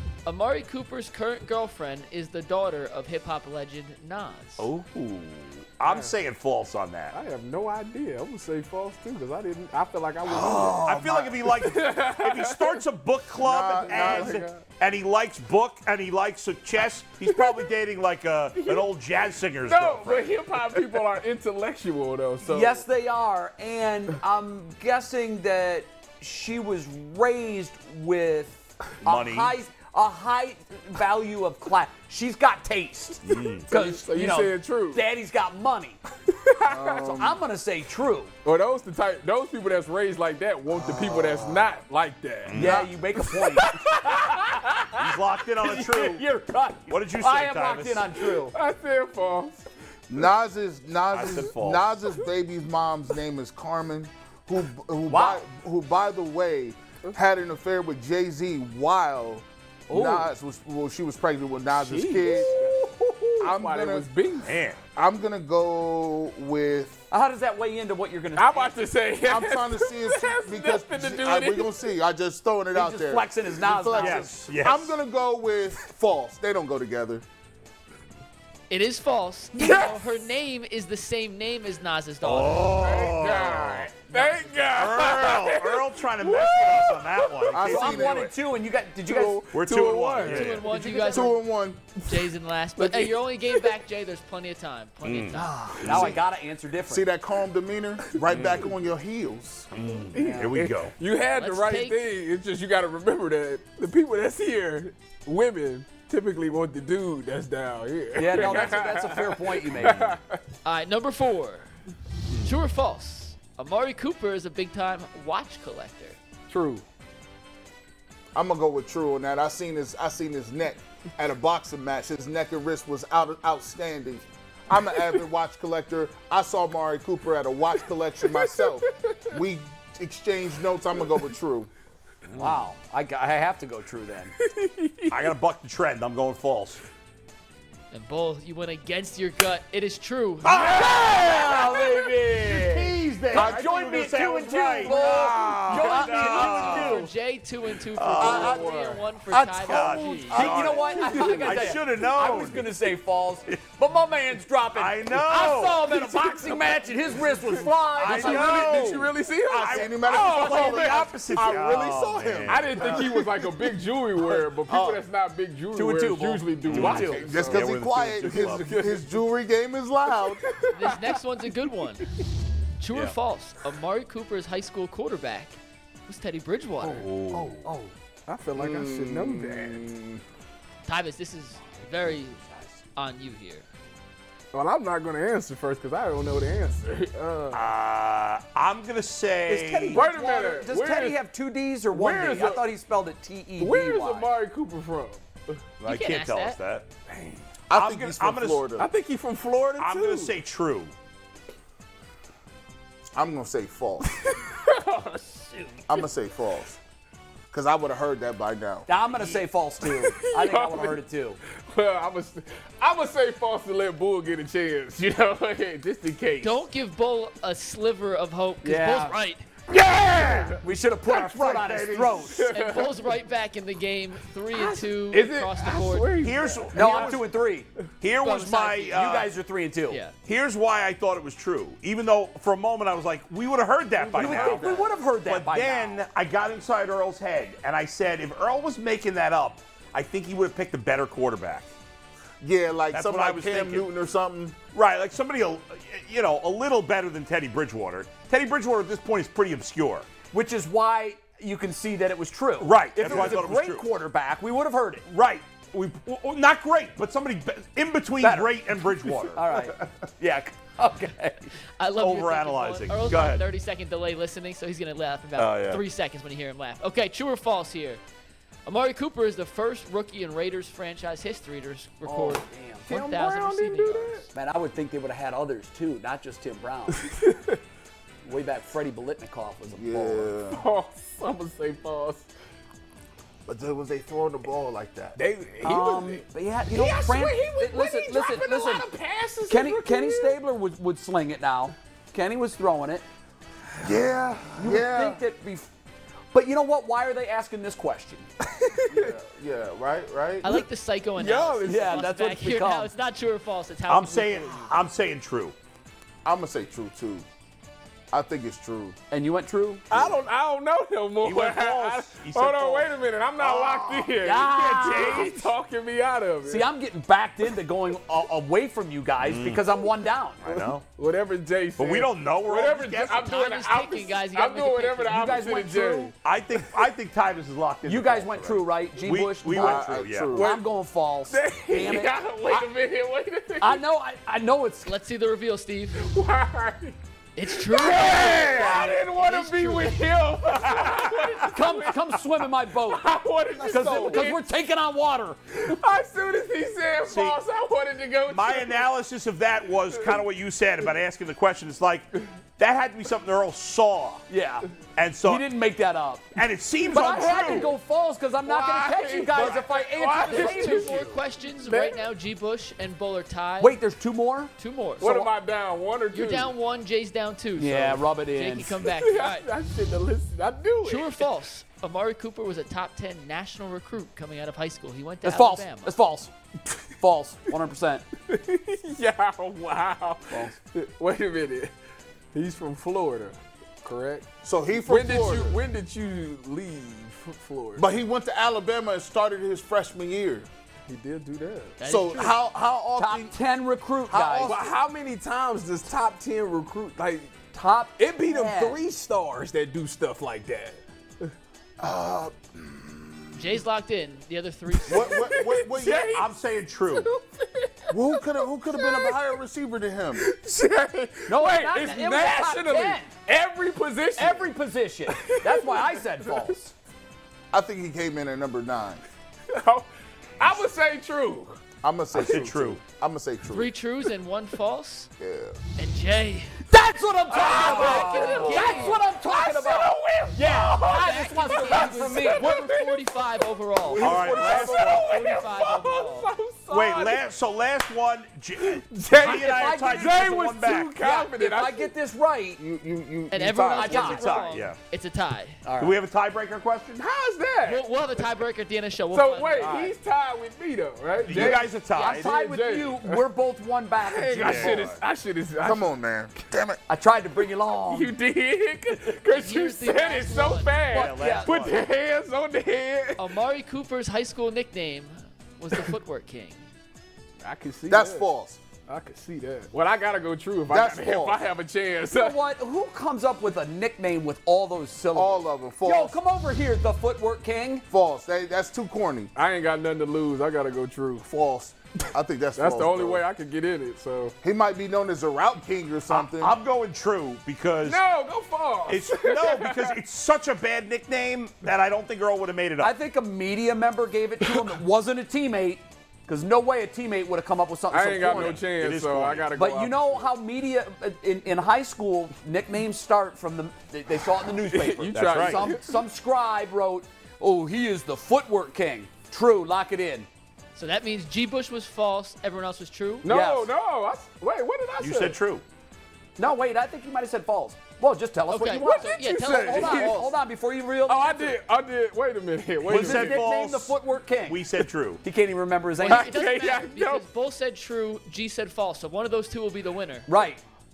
Amari Cooper's current girlfriend is the daughter of hip hop legend Nas. Oh. Ooh. I'm saying false on that. I have no idea. I'm gonna say false too because I didn't. I feel like I was. I feel like if he like if he starts a book club Nah, and, nah. as, and he likes book and he likes a chess, he's probably dating like a an old jazz singer's No, girlfriend. but hip hop people are intellectual though. So Yes, they are. And I'm guessing that she was raised with Money. a high a high value of class. She's got taste. Because So you know, saying true. Daddy's got money. so I'm gonna say true. Or those the type, those people that's raised like that want the people that's not like that. Yeah, you make a point. He's locked in on a true. You're right. What did you I say, am Thomas? locked in on true. I said false. Nas's said Nas's false. Nas's baby's mom's name is Carmen, who who, Wow. by, who by the way had an affair with Jay Z while Nas was well she was pregnant with Nas's kid. I'm I'm Why they gonna- was beef. Man, I'm gonna go with. How does that weigh into what you're gonna I'm about to say. I'm trying to see It has if because nothing to do I- with we're it. gonna see. I just throwing it out just there. flexing his Nas knowledge. Yes, yes. I'm gonna go with false. They don't go together. It is false. even though Her name is the same name as Nas's daughter. Oh. God. Thank God. Earl, Earl trying to mess with us on that one. I So see I'm that. one and two, and you got. Did you guys? We're two, and one. Yeah, Two yeah. and one. You guys Two are and one. Jay's in last. But hey, you're only game back, Jay. There's plenty of time. Plenty Mm. of time. Now I gotta answer different. See that calm demeanor? Right back on your heels. Here we go. You had the Let's right take- thing. It's just you got to remember that the people that's here, women, typically want the dude that's down here. Yeah, no, that's a, that's a fair point you made. All right, number four. True or false? Amari Cooper is a big-time watch collector. True. I'm gonna go with true on that. I seen his I seen his neck at a boxing match. His neck and wrist was out outstanding. I'm an avid watch collector. I saw Mari Cooper at a watch collection myself. We exchanged notes. I'm gonna go with true. Wow, I, got- I have to go true then. I gotta buck the trend. I'm going false. And Bull, you went against your gut. It is true. Ah! I Uh, Join me at two and two, Right. Bull. Join me at two For and two. Jay, two and two for I- Bull, three and one for I Tyler told G. you. Hey, Uh, you know what? I, I shoulda I was known. gonna say false, but my man's dropping. I know. I saw him in a boxing match, and his wrist was flying. I It's like, know. Did you really see him? I, I, and no matter Oh, oh, man. the opposite. I really Oh, saw him. man. I didn't think he was like a big jewelry wearer, but people that's not big jewelry Oh. Two and wearers two, Bull. usually do Two and watch two. it. Just Yeah, because we're he's the quiet, two his, club. his jewelry game is loud. This next one's a good one. True or Yeah. false? Amari Cooper's high school quarterback was Teddy Bridgewater. I feel like I should know that. Tyvis, this is very on you here. Well, I'm not gonna answer first because I don't know the answer. Uh, Uh, I'm gonna say. Is Teddy Wait a Bridgewater- minute. Does Where Teddy is- have two D's or one D? where I is a- thought he spelled it T E D Y. where's Amari Cooper from? I You can't can't ask tell that. us that. I I'm think gonna- he's from I'm gonna- Florida. I think he's from Florida I'm too. gonna say true. I'm gonna say false. Oh, I'm gonna say false, cause I would have heard that by now. Now I'm gonna say false too. I think I would have heard it too. Well, I was, I would say false to let Bull get a chance, you know, just in case. Don't give Bull a sliver of hope because Yeah. Bull's right. Yeah! We should have put our foot on his throat. And Bull's right back in the game, three and two Is it? across the I board. swear he- Here's No, here I'm was- two and three. Here Well, was it's my. not- Uh, you you guys are three and two. Yeah. Here's why I thought it was true, even though for a moment I was like, we would have heard that by We would now. think we would have heard that But by then now. I got inside Earl's head and I said, if Earl was making that up, I think he would have picked a better quarterback. Yeah, like That's something what I like was Cam thinking. Newton or something. Right, like somebody, a- you know, a little better than Teddy Bridgewater. Teddy Bridgewater at this point is pretty obscure. Which is why you can see that it was true. Right, If that's it why I was a thought it was great true. quarterback, we would have heard it. Right. We, w- w- not great, but somebody be- in between Better. great and Bridgewater. All right. Yeah. Okay. I love your thinking, Overanalyzing. Colin. Earl's Go on a ahead. 30 second delay listening, so he's going to laugh in about Oh, yeah. three seconds when you hear him laugh. Okay, true or false here. Amari Cooper is the first rookie in Raiders franchise history to s- record Tim 1,000 Brown didn't receiving do yards. Oh, Man, I would think they would have had others too, not just Tim Brown. Way back, Freddie Belitnikoff was a baller. Yeah, False. I'm gonna say false. but they, was they throwing the ball like that? They, he Um, was. but yeah, you know, Yeah, I Fran- swear he was- wasn't listen, he listen, dropping a listen. lot of passes his Kenny, rookie Kenny year? Stabler would, would sling it now. Kenny was throwing it. Yeah, You yeah. would think that bef- But you know what? Why are they asking this question? Yeah, right, right. I like the psychoanalysis. Yeah, Us that's what back it's here now. become. It's not true or false. It's how I'm people saying, I'm saying true. I'm gonna say true too. I think it's true. And you went true? I don't. I don't know no more. You went false. You said Hold on. false. Ah. Wait a minute. I'm not locked in. yeah. Ah! You can't change. Talking me out of it. See, I'm getting backed into going a- away from you guys because I'm one down. I know. whatever Jay said. But we don't know. We're all Whatever. just guessing. I'm doing Time is the ticking, opposite. guys. You gotta I'm make doing a whatever the picture. You guys opposite went of Jay. true. I think, I think Titus is locked in. You guys went true, right? G. We- Bush. we Bush. went true, yeah. I'm going false. Damn it. Yeah, wait a minute. Wait a minute. I know. I, I know it's. Let's see the reveal, Steve. Why? It's true. Hey, I didn't want It is to be true. with him. Come, come swim in my boat. I wanted to go. Because we're taking on water. As soon as he said See, false, I wanted to go. My to- analysis of that was kind of what you said about asking the question. It's like that had to be something Earl saw, Yeah. and so He didn't make that up. and it seems But I untrue. had to go false because I'm not going Why? to catch you guys Why? if I Why? answer the There's same two as more you. questions right now. G. Bush and Bull are tied. Wait, there's two more? two more. What So am I down? One or 2 you're down one. Jay's down two. so Yeah, rub it Jay in. can come back. All right. I should have listened. I knew True it. or false? Amari Cooper was a top 10 national recruit coming out of high school. He went to That's false. Alabama. That's false. False. 100%. Yeah, wow. Wait a minute. He's from Florida, correct? So he from When did you Florida, when did you leave F- Florida? but he went to Alabama and started his freshman year. he did do that. That is so true. how how Top often? 10 recruit, How guys. But how many times does top ten recruit like Top. it be them 10. three stars that do stuff like that? Jay's locked in. The other three. What, what, what, what year- I'm saying true. who could have who could have been a higher receiver than him? No, Wait, it's not- it's it was top nationally. 10. Every position. Every position. That's why I said false. I think he came in at number nine. I would say true. I'm gonna say said true. true. I'm gonna say true. Three trues and one false. Yeah. And Jay. That's what I'm talking back in about. the That's game. what I'm talking about. Yeah, I just want to Back back in the from me. game, he was number 45 overall. All right, last one. 45 overall. Wait, last, so last one. J- Jay, He and I are if tied I get- just Jay the was one too back. Yeah, if confident. I I get this right, You you you. And you everyone tied. else It's gets it a tie, wrong. yeah. It's a tie. Do we have a tiebreaker question? How's that? We'll, we'll have a tiebreaker at the end of the show. We'll so find wait, out. he's tied with me though, right? You guys are I'm tied. tied with Jay. you. We're both one back. Dang, I should have. I should have. Come on, man. Damn it. I tried to bring you along. You did, because you Here's the said it Oh. last so one. fast. Yeah, last Put one. the hands on the head. Amari Cooper's high school nickname was the Footwork King. I can see That's false. I can see that. Well, I gotta go true if I, That's gotta, if false. I have a chance. know what? Who comes up with a nickname with all those syllables? All of them Yo, false. come over here, the footwork king. false. They, that's too corny. I ain't got nothing to lose. I gotta go true. False. I think that's That's false, the only bro. way I could get in it. So He might be known as a route king or something. I'm going true because no, go false. it's no because it's such a bad nickname that I don't think Earl would have made it up. I think a media member gave it to him that wasn't a teammate, because no way a teammate would have come up with something I so ain't got corny. no It chance. is So I corny. gotta go. But you know how media uh, in, in high school nicknames start from the they, they saw it in the newspaper. You That's tried. right. Some some scribe wrote, "Oh, he is the footwork king." True, lock it in. So that means G. Bush was false. Everyone else was true. No, Yes. no. I s wait, what did I say? you said true. No, wait, I think you might have said false. Well, just tell us what Okay. you want. So, yeah, you tell say? us. Hold on, hold on, before you real. Oh, I did. I did. Wait a minute. Wait We a He said minute. false. nicknamed the footwork king. We said true. he can't even remember his name. It doesn't Okay, matter yeah, because no. both said true, G said false. So one of those two will be the winner. right.